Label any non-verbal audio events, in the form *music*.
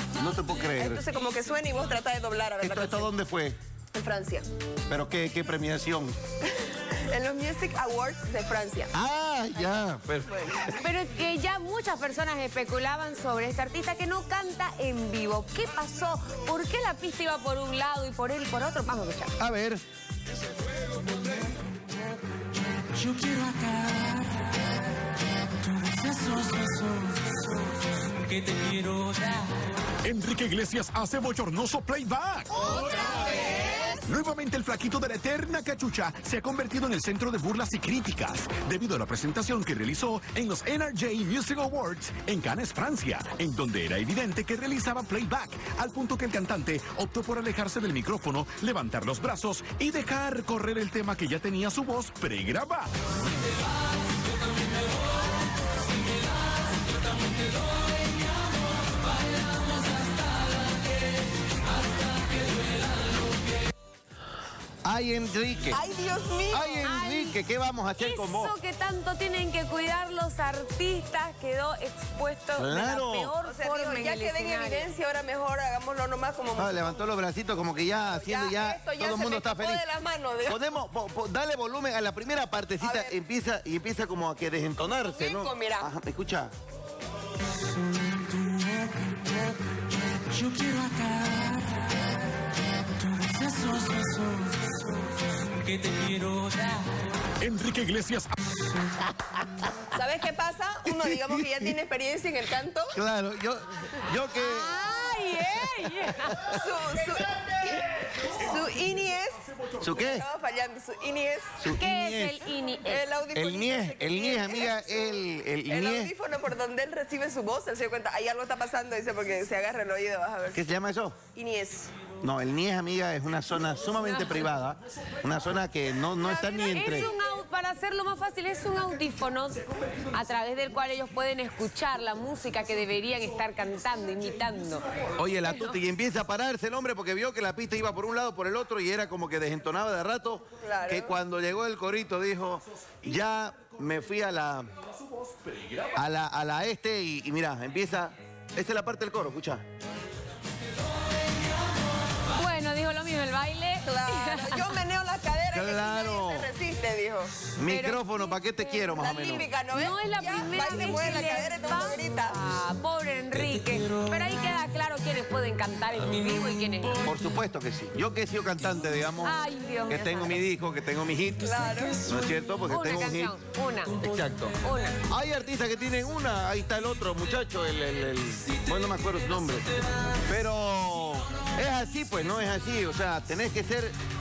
No te puedo creer. Entonces, como que suena y vos tratás de doblar a ver la ¿Esto, esto canción. dónde fue? En Francia. ¿Pero qué, qué premiación? *laughs* En los Music Awards de Francia. Ah, ya. per- Pero es que ya muchas personas especulaban sobre este artista que no canta en vivo. ¿Qué pasó? ¿Por qué la pista iba por un lado y por él por otro? Vamos a escuchar. A ver. Yo quiero acabar todos esos besos que te quiero dar. Enrique Iglesias hace bochornoso playback. Nuevamente el flaquito de la eterna cachucha se ha convertido en el centro de burlas y críticas debido a la presentación que realizó en los NRJ Music Awards en Cannes, Francia, en donde era evidente que realizaba playback, al punto que el cantante optó por alejarse del micrófono, levantar los brazos y dejar correr el tema que ya tenía su voz pregrabada. Ay, Enrique. ¡Ay, Dios mío! Ay, Enrique, ¿qué vamos a hacer con vos? Eso que tanto tienen que cuidar los artistas quedó expuesto Claro. de la peor O sea, forma digo, en ya quedé en evidencia, ahora mejor hagámoslo nomás como... Ah, levantó los bracitos como que ya haciendo ya, esto ya todo el mundo está feliz. de las manos. Podemos, po- po- dale volumen a la primera partecita, empieza y empieza como a que desentonarse, Un ¿no? mira. Ajá, escucha. Yo quiero acabar todos esos besos que te quiero dar. Enrique Iglesias ¿Sabes qué pasa? Uno, digamos que ya tiene experiencia en el canto. Claro, yo, yo que... ¡Ay, ey! Su, su, su INI es... ¿Su qué? Estaba fallando. Su INI es... Su ¿Qué es el INI? El audífono. El niés, el niés, amiga, el, el El audífono por donde él recibe su voz, él se da cuenta, ahí algo está pasando, dice, porque se agarra el oído, vas a ver. ¿Qué se llama eso? INI es... No, el niés, amiga, es una zona sumamente privada, una zona que no, no está ni entre... Es un para hacerlo más fácil, es un audífono a través del cual ellos pueden escuchar la música que deberían estar cantando, imitando. Oye, la tuta, y empieza a pararse el hombre porque vio que la pista iba por un lado, por el otro, y era como que desentonaba de rato, Claro. que cuando llegó el corito dijo, ya me fui a la... a la, a la este, y, y mira, empieza... Esta es la parte del coro, escucha. Micrófono, ¿para qué te quiero, más La o menos? ¿no? No es la Ya, primera vez que la cadera grita. Ah, pobre Enrique. Pero ahí queda claro quiénes pueden cantar en vivo y quiénes no. Por supuesto que sí. Yo que he sido cantante, digamos, Ay, Dios que tengo mi disco, que tengo mi hit. Claro. ¿No es cierto? Porque Una tengo un hit. una. Exacto. Una. Hay artistas que tienen una, ahí está el otro muchacho, el, el, el- bueno, no me acuerdo su nombre. Pero es así, pues, no es así. O sea, tenés que ser,